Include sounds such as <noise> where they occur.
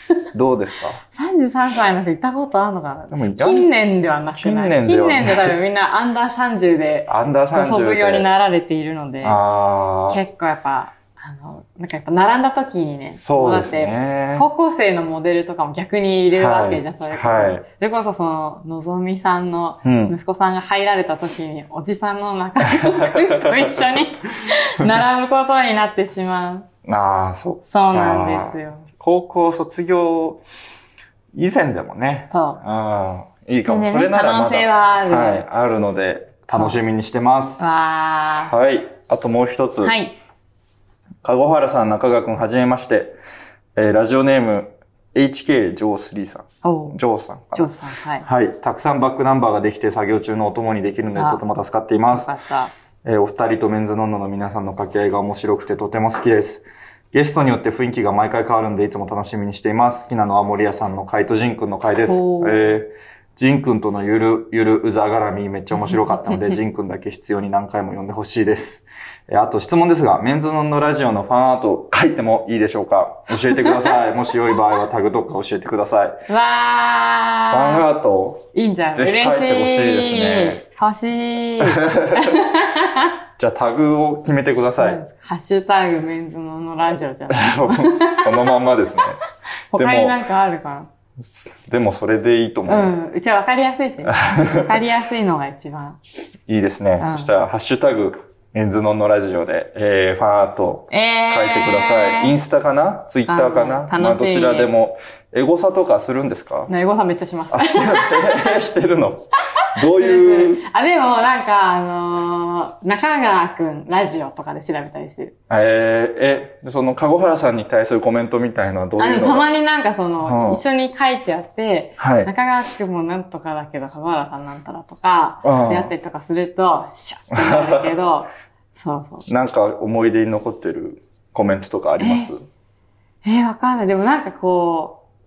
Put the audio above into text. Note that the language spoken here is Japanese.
どうです <laughs> か33歳の人いたことあるのかでもないた近年ではなくない近年で近は年で多分みんなアンダー30でアンダーご30で。卒業になられているので、あー結構やっぱ、あの、なんかやっぱ並んだ時にね、そもうですうだってね。高校生のモデルとかも逆にいるわけじゃん、はいそれこそ。はいそれこそその、のぞみさんのうん。息子さんが入られた時に、おじさんの中野くんと一緒に <laughs> 並ぶことになってしまう。ああ、そう。そうなんですよ。高校卒業以前でもね、そう。ああ、いいかも。全然そねれならまだ可能性はあるはい、あるので、楽しみにしてます。わー。はい。あともう一つ。ははい。い。籠原さん、中川くん、はじめまして。えーラジオネーム、HK ジョー3さん。おうジョーさんかなジョーさん、はい。よはい。たくさんバックナンバーができて作業中のお供にできるので、あとても助かっていますか。った。えーお二人とメンズノンノの皆さんの掛け合いが面白くてとても好きです。ゲストによって雰囲気が毎回変わるんでいつも楽しみにしています。好きなのは森谷さんの回とジンくんの回です。えおーー、ジンくんとのゆる、ゆるうざがらみめっちゃ面白かったので、ジンくんだけ必要に何回も呼んでほしいです。えーあと質問ですが、メンズノンノラジオのファンアート書いてもいいでしょうか教えてください。もし良い場合はタグとか教えてください。ファンわー。アート、いいんじゃん。ぜひ書嬉いてほししいですねい。欲 <laughs> しい。じゃあタグを決めてください。ハッシュタグメンズののラジオじゃない。 <laughs> そのまんまですね。他になんかあるかでもそれでいいと思いなうます。ん。うちはわかりやすいしね。わかりやすいのが一番。いいですね。うんそしたら、ハッシュタグ、メンズノンノラジオで、えー、ファンアートええー。 <laughs> 書いてください。インスタかなツイッターかなあまあ楽しどみちらでも。エゴサとかするんですかねエゴさんめっちゃします。あ、してるして <laughs> るのどういう、あ、でもなんか、あのー中川くんラジオとかで調べたりしてる。えー、え、その、籠原さんに対するコメントみたいなのはどうあいでうものたまがになんかその、うん一緒に書いてあって、はい。中川くんもなんとかだけど、笠原さんなんたらとか、うんであったりとかすると、シャッってなるけ <laughs> ど、そうそう。なんか思い出に残ってるコメントとかありますえー、わかんない。でもなんかこう、